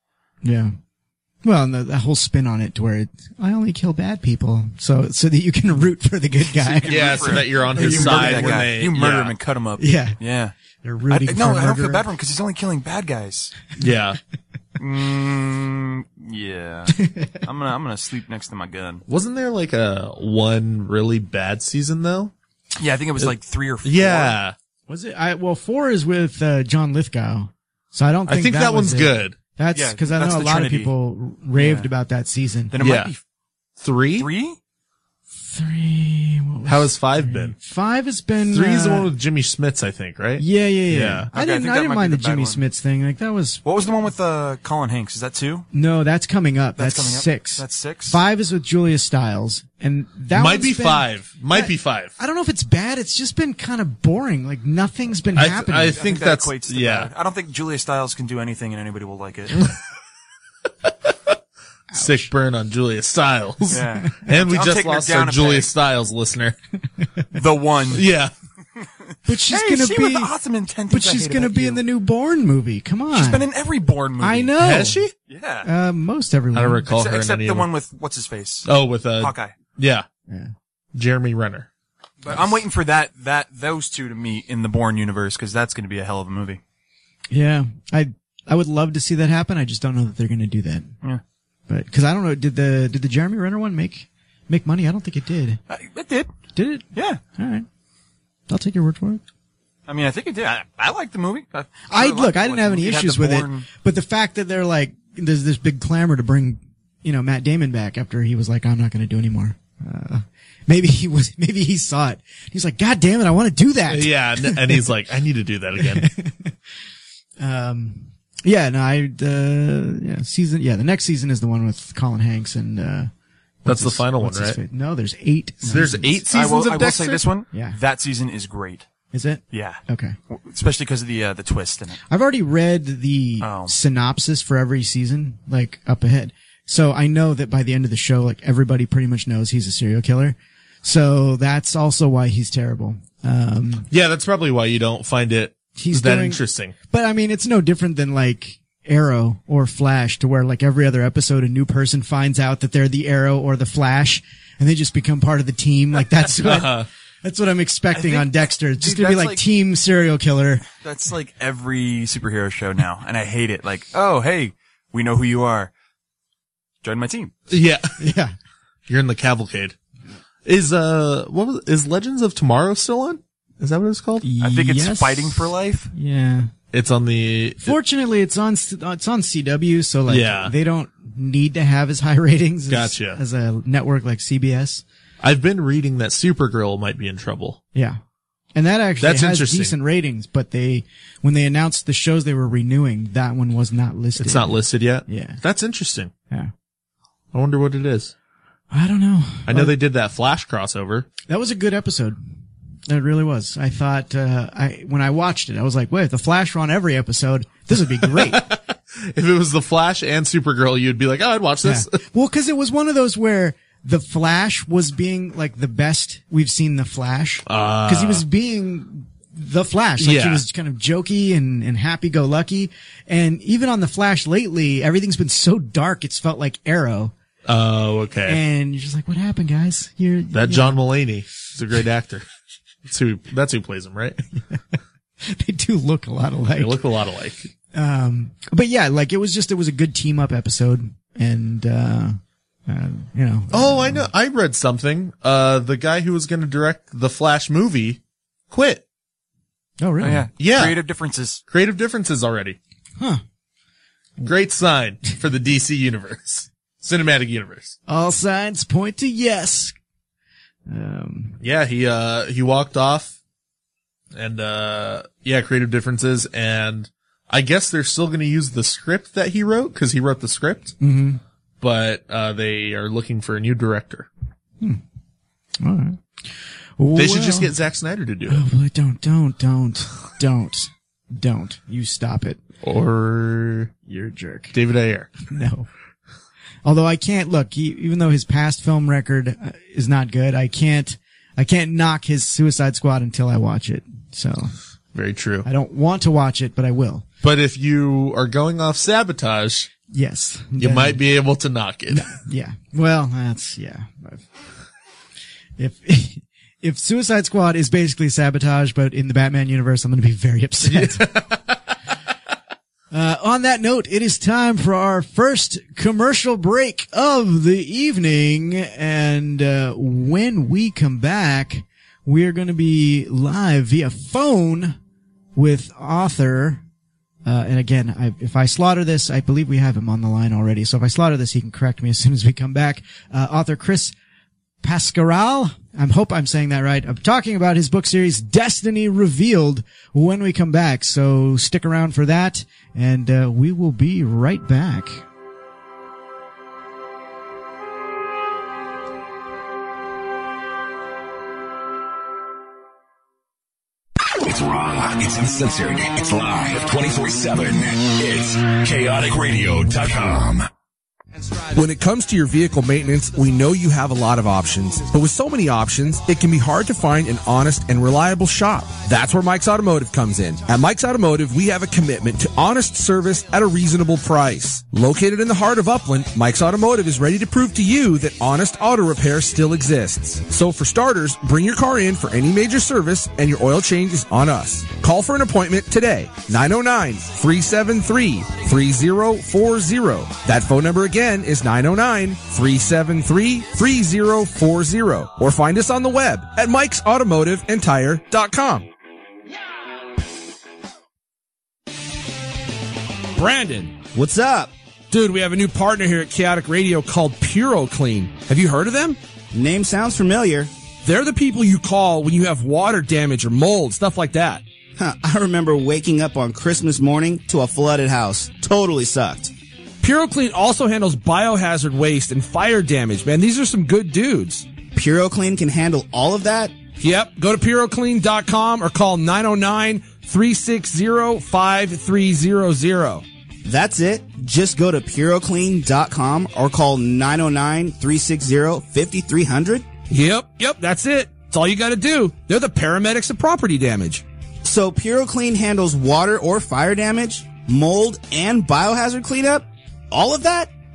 Yeah. Well, and the, the whole spin on it to where it, I only kill bad people, so so that you can root for the good guy. Yeah, so that you're on his You murder, side that when guy. they you murder him yeah. and cut him up. Yeah. Yeah. They're I, rooting no, for I don't feel murderer. bad for him because he's only killing bad guys. Yeah. Mm, yeah. I'm gonna, I'm gonna sleep next to my gun. Wasn't there like a one really bad season though? Yeah, I think it was like three or four. Yeah. Was it? I well, four is with uh, John Lithgow, so I don't think I think that, was one's it. good. That's Yeah, because I that's know a the lot Trinity. of people raved about that season. Then it Yeah. might be Three? three? Three. What was How has five been? Five has been Three is the uh, one with Jimmy Smits, I think, right? Yeah, yeah, yeah. Yeah. Okay, I I think didn't. that I, didn't might be mind the the bad Jimmy one. Smits thing. Like that was What was the one with uh, Colin Hanks? Is that two? no. That's coming up. That's, That's coming up. six. That's six? Five is with Julia Stiles, and that Might one's be been- five. Might be five. I don't know if it's bad. It's just been kind of boring. Like nothing's been I, happening. I think that that's, equates to yeah, bad. I don't think Julia Stiles can do anything and anybody will like it. sick burn on Julia Stiles. Yeah. And we I'm just taking her lost down our a Julia peg. Stiles listener. the one. Yeah. but she's Hey, gonna she was be. awesome in 10 But Things I she's Hate gonna About be You. in the new Bourne movie. Come on. She's been in every Bourne movie. I know. Has she? Yeah. Uh, most everyone. I don't recall Except, her except in any the of one with what's his face, Oh, with uh, Hawkeye. Yeah. Yeah. Jeremy Renner. But I'm waiting for that that those two to meet in the Bourne universe because that's going to be a hell of a movie. Yeah, I I would love to see that happen. I just don't know that they're going to do that. Yeah. But because I don't know, did the did the Jeremy Renner one make make money? I don't think it did. Uh, it did. Did it? Yeah. All right, I'll take your word for it. I mean, I think it did. I, I liked the movie. I, I really look, liked I it. didn't have any It had issues the with it, Bourne- but the fact that they're like there's this big clamor to bring you know Matt Damon back after he was like I'm not going to do anymore. Uh, maybe he was. Maybe he saw it. He's like, God damn it, I want to do that. Yeah. And, and he's like, I need to do that again. Um, yeah, no, I, uh, yeah, season, yeah, the next season is the one with Colin Hanks and, uh, That's what's the his- final one, what's his right? fa- No, there's eight. There's seasons. eight I seasons will, of I will Dexter. say this one. Yeah. That season is great. Is it? Yeah. Okay. Especially because of the uh, the twist in it. I've already read the Oh. synopsis for every season, like up ahead. So I know that by the end of the show, like everybody pretty much knows he's a serial killer. So that's also why he's terrible. Um, Yeah, that's probably why you don't find it He's that doing- interesting. But I mean, it's no different than like Arrow or Flash to where like every other episode, a new person finds out that they're the Arrow or the Flash and they just become part of the team. Like that's what, Uh-huh. that's what I'm expecting I think- on Dexter. It's just dude, going to be that's like, like- team serial killer. That's like every superhero show now, and I hate it. Like, oh hey, we know who you are. Join my team. Yeah. Yeah. You're in the cavalcade. Is, uh, what was, is Legends of Tomorrow still on? Is that what it's called? I think it's Yes. fighting for life. Yeah. It's on the, Fortunately, it's on, it's on CW. So like Yeah. they don't need to have as high ratings as, Gotcha. as a network like CBS. I've been reading that Supergirl might be in trouble. Yeah. And that actually That's has interesting. decent ratings, but they, when they announced the shows they were renewing, that one was not listed. It's not listed yet. Yeah. That's interesting. Yeah. I wonder what it is. I don't know. I know they did that Flash crossover. That was a good episode. It really was. I thought uh, I when I watched it, I was like, "Wait, if the Flash were on every episode, this would be great." Yeah. If it was the Flash and Supergirl, you'd be like, oh, I'd watch this. Well, because it was one of those where the Flash was being like the best we've seen the Flash because he was being the Flash. Like Uh, Yeah. he was kind of jokey and and happy go lucky, and even on the Flash lately, everything's been so dark. It's felt like Arrow, Oh, okay. and you're just like, "What happened, guys?" You're that you know, John Mulaney is a great actor. That's who, that's who plays him, right? they do look a lot alike. They look a lot alike. um but yeah like it was just it was a good team up episode and uh, uh you know Oh, I know. I read something. Uh, the guy who was going to direct the Flash movie quit. oh really Yeah. Creative differences. Creative differences already. Huh. Great sign for the DC universe, cinematic universe. all signs point to yes um Yeah. He, uh, he walked off and, uh, yeah, creative differences. And I guess they're still going to use the script that he wrote because he wrote the script, mhm. but, uh, they are looking for a new director. Hmm. All right. oh, They should just get Zack Snyder to do it. Well, don't, don't, don't, don't, don't. You stop it. Or You're a jerk. David Ayer. No. Although I can't look, he, even though his past film record uh, is not good, I can't, I can't knock his Suicide Squad until I watch it. So Very true. I don't want to watch it, but I will. But if you are going off sabotage, Yes. you might be able to knock it. Yeah. Well, that's yeah. If if Suicide Squad is basically sabotage, but in the Batman universe, I'm going to be very upset. Uh, on that note, it is time for our first commercial break of the evening. And uh, when we come back, we are going to be live via phone with author uh, and again, I, if I slaughter this, I believe we have him on the line already. So if I slaughter this, he can correct me as soon as we come back. Uh, author Chris Pascaral. I hope I'm saying that right. I'm talking about his book series, Destiny Revealed, when we come back. So stick around for that, and uh, we will be right back. It's raw. It's uncensored. It's live 24 7. It's chaoticradio.com. When it comes to your vehicle maintenance, we know you have a lot of options, but with so many options, it can be hard to find an honest and reliable shop. That's where Mike's Automotive comes in. At Mike's Automotive, we have a commitment to honest service at a reasonable price. Located in the heart of Upland, Mike's Automotive is ready to prove to you that honest auto repair still exists. So for starters, bring your car in for any major service and your oil change is on us. Call for an appointment today, 909 373 3040. That phone number again is 909 373 3040. Or find us on the web at Mike's Automotive and Tire.com. Brandon, what's up? Dude, we have a new partner here at Chaotic Radio called PuroClean. Have you heard of them? Name sounds familiar. They're the people you call when you have water damage or mold, stuff like that. Huh, I remember waking up on Christmas morning to a flooded house. Totally sucked. PuroClean also handles biohazard waste and fire damage, man. These are some good dudes. PuroClean can handle all of that? Yep. Go to puroclean.com or call 909 360 5300. That's it. Just go to puroclean.com or call 909 360 5300. Yep, yep, that's it. That's all you got to do. They're the paramedics of property damage. So PuroClean handles water or fire damage, mold, and biohazard cleanup? All of that?